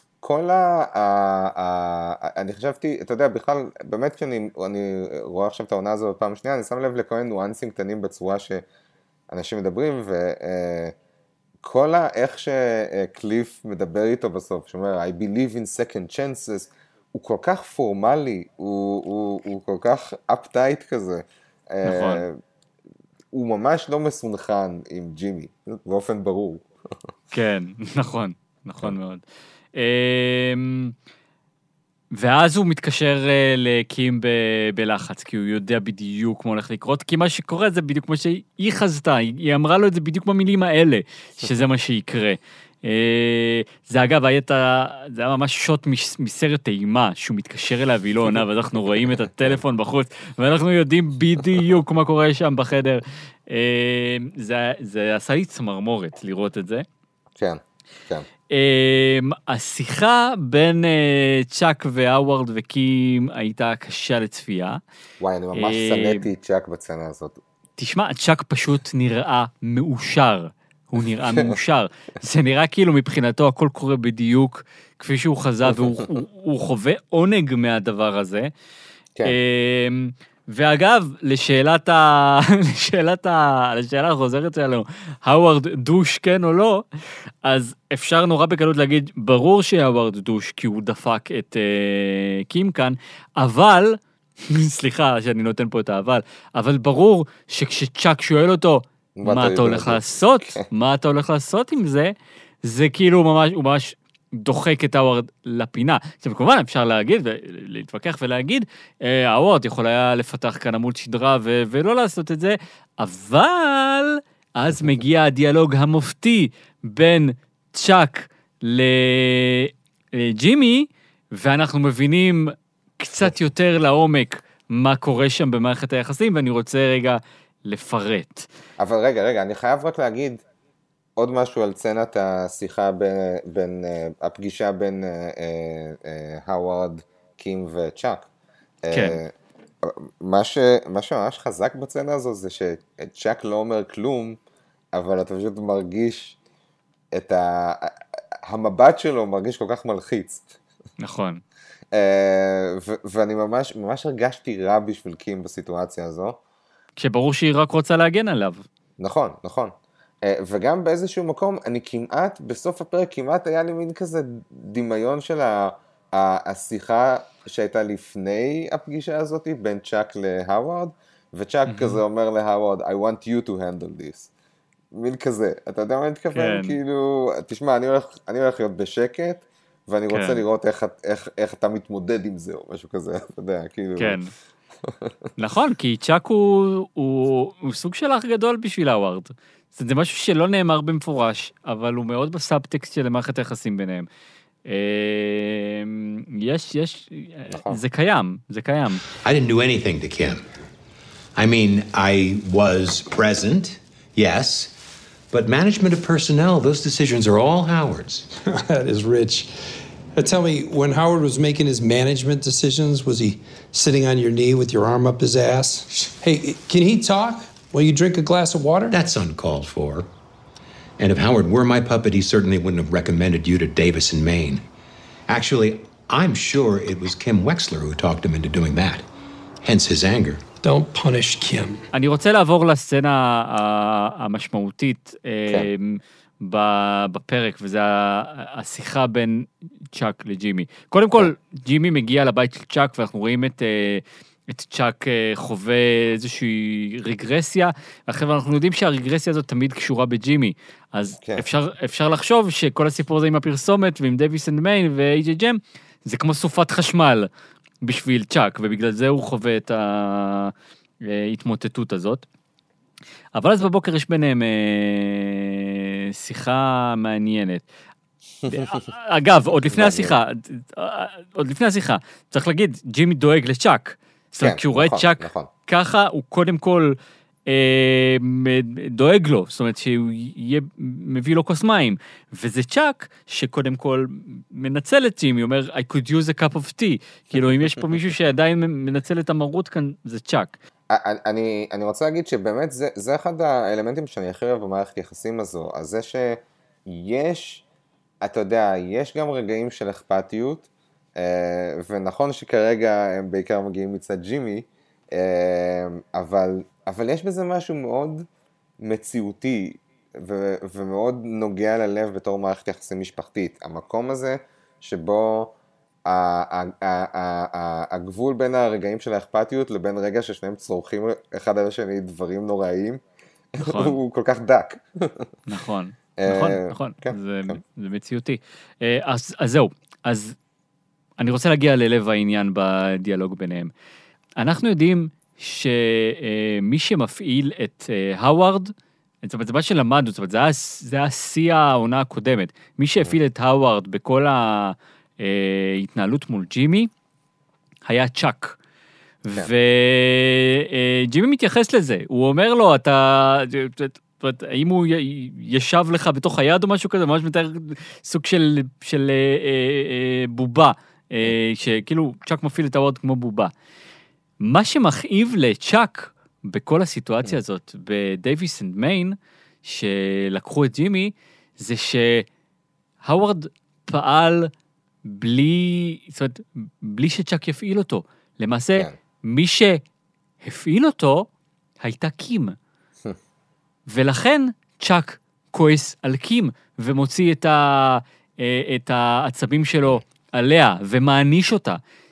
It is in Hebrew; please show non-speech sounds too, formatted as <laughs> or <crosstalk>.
כל ה... אני חשבתי, אתה יודע, בכלל, באמת כשאני רואה עכשיו את העונה הזו בפעם שנייה, אני שם לב לכל מיני ניואנסים קטנים בצורה שאנשים מדברים, וכל ה... איך שקליף מדבר איתו בסוף, שאומר, I believe in second chances, הוא כל כך פורמלי, הוא, הוא, הוא כל כך uptight כזה. נכון. הוא ממש לא מסונכן עם ג'ימי, באופן ברור. כן, נכון, נכון מאוד. אמ, ואז הוא מתקשר אה, לקים בלחץ, כי הוא יודע בדיוק מה הולך לקרות, כי מה שקורה זה בדיוק כמו שהיא חזתה, היא אמרה לו את זה בדיוק במילים האלה, שזה מה שיקרה. אה, זה אגב, היית, זה היה ממש שוט מסרט אימה, שהוא מתקשר אליה והיא לא עונה, ואז אנחנו רואים את הטלפון בחוץ, ואנחנו יודעים בדיוק מה קורה שם בחדר. אה, זה, זה עשה לי צמרמורת לראות את זה. כן, כן. אה, השיחה בין צ'אק והאווארד וקים הייתה קשה לצפייה. וואי, אני ממש שנאתי את צ'אק בצנה הזאת. תשמע, צ'אק פשוט נראה מאושר. הוא נראה מאושר. זה נראה כאילו מבחינתו הכל קורה בדיוק כפי שהוא חזה, והוא הוא, הוא חווה עונג מהדבר הזה. כן. ואגב, לשאלת ה... <laughs> לשאלת ה... לשאלה החוזרת שלנו, האווארד דוש כן או לא, אז אפשר נורא בקלות להגיד, ברור שהאווארד דוש כי הוא דפק את uh, קים כאן, אבל, <laughs> סליחה שאני נותן פה את האבל, אבל ברור שכשצ'אק שואל אותו, מה אתה הולך לעשות? מה אתה הולך לעשות עם זה? זה כאילו ממש, הוא ממש דוחק את האווארד לפינה. עכשיו כמובן אפשר להגיד ולהתווכח ולהגיד, אה, האווארד יכול היה לפתח כאן עמוד שדרה ו- ולא לעשות את זה, אבל אז מגיע הדיאלוג המופתי בין צ'אק לג'ימי, ואנחנו מבינים קצת יותר לעומק מה קורה שם במערכת היחסים, ואני רוצה רגע לפרט. אבל רגע, רגע, אני חייב רק להגיד עוד משהו על סצנת השיחה בין, בין uh, הפגישה בין הווארד, uh, uh, קים וצ'אק. כן. מה, ש, מה שממש חזק בצנה הזו זה שצ'אק לא אומר כלום, אבל אתה פשוט מרגיש את ה... המבט שלו מרגיש כל כך מלחיץ. נכון. ו- ואני ממש, ממש הרגשתי רע בשביל קים בסיטואציה הזו. כשברור שהיא רק רוצה להגן עליו. נכון, נכון. אה, וגם באיזשהו מקום, אני כמעט, בסוף הפרק כמעט היה לי מין כזה דמיון של ה- השיחה שהייתה לפני הפגישה הזאת בין צ'אק להווארד, וצ'אק כזה אומר להווארד, I want you to handle this. מין כזה, אתה יודע מה אני מתכוון? כן. כאילו, תשמע, אני הולך, אני הולך להיות בשקט, ואני רוצה כן. לראות איך, איך, איך אתה מתמודד עם זה, או משהו כזה, <laughs> אתה יודע, כאילו... כן. <laughs> נכון, כי צ'אק הוא, הוא, הוא סוג של אח גדול בשביל האווארד. זה משהו שלא נאמר במפורש, אבל הוא מאוד בסאבטקסט של מערכת היחסים ביניהם. יש, יש, זה קיים, זה קיים. I didn't do anything to Kim. I mean, I was present, yes, but management of personnel, those decisions are all Howard's. <laughs> that is rich. Tell me, when Howard was making his management decisions, was he sitting on your knee with your arm up his ass? Hey, can he talk? While you drink a glass of water? That's uncalled for. And if Howard were my puppet, he certainly wouldn't have recommended you to Davis in Maine. Actually, I'm sure it was Kim Wexler who talked him into doing that. Hence his anger. Don't punish Kim. אני רוצה לעבור לסצנה המשמעותית כן. אה, בפרק, וזה השיחה בין צ'אק לג'ימי. קודם כל, ג'ימי מגיע לבית של צ'אק, ואנחנו רואים את... אה, את צ'אק אה, חווה איזושהי רגרסיה, עכשיו אנחנו יודעים שהרגרסיה הזאת תמיד קשורה בג'ימי, אז כן. אפשר, אפשר לחשוב שכל הסיפור הזה עם הפרסומת ועם דוויס אנד מיין ואיי.ג'יי ג'ם, זה כמו סופת חשמל בשביל צ'אק, ובגלל זה הוא חווה את ההתמוטטות הזאת. אבל אז בבוקר יש ביניהם אה, שיחה מעניינת. <laughs> אגב, עוד לפני השיחה, עוד לפני השיחה, צריך להגיד, ג'ימי דואג לצ'אק. זאת אומרת, כן, כשהוא רואה נכון, צ'אק נכון. ככה, הוא קודם כל אה, דואג לו, זאת אומרת שהוא יהיה, מביא לו כוס מים. וזה צ'אק שקודם כל מנצל את ג'ימי, אומר, I could use a cup of tea. <laughs> כאילו, אם יש פה מישהו שעדיין מנצל את המרות כאן, זה צ'אק. אני, אני רוצה להגיד שבאמת זה, זה אחד האלמנטים שאני הכי אוהב במערכת יחסים הזו, אז זה שיש, אתה יודע, יש גם רגעים של אכפתיות, ונכון שכרגע הם בעיקר מגיעים מצד ג'ימי, אה, אבל, אבל יש בזה משהו מאוד מציאותי ו, ומאוד נוגע ללב בתור מערכת יחסים משפחתית. המקום הזה שבו הגבול בין הרגעים של האכפתיות לבין רגע ששניהם צורכים אחד על השני דברים נוראיים, נכון. הוא כל כך דק. נכון, אה, נכון, נכון, כן, זה, כן. זה מציאותי. אה, אז, אז זהו, אז אני רוצה להגיע ללב העניין בדיאלוג ביניהם. אנחנו יודעים שמי שמפעיל את אה, האווארד, זאת אומרת, זה מה שלמדנו, זאת אומרת, זה היה- זה היה שיא העונה הקודמת. מי שהפעיל את האווארד בכל ההתנהלות מול ג'ימי, היה צ'אק. וג'ימי מתייחס לזה, הוא אומר לו, אתה... זאת אומרת, האם הוא ישב לך בתוך היד או משהו כזה, ממש מתאר סוג של, של אה, אה, אה, בובה, אה, שכאילו צ'אק מפעיל את הוורד כמו בובה. מה שמכאיב לצ'אק בכל הסיטואציה הזאת בדייוויס אנד מיין, שלקחו את ג'ימי, זה שהווארד פעל בלי, זאת אומרת, בלי שצ'אק יפעיל אותו. למעשה, כן. מי שהפעיל אותו הייתה קים. ולכן צ'אק כועס על קים ומוציא את, ה, אה, את העצבים שלו עליה ומעניש אותה.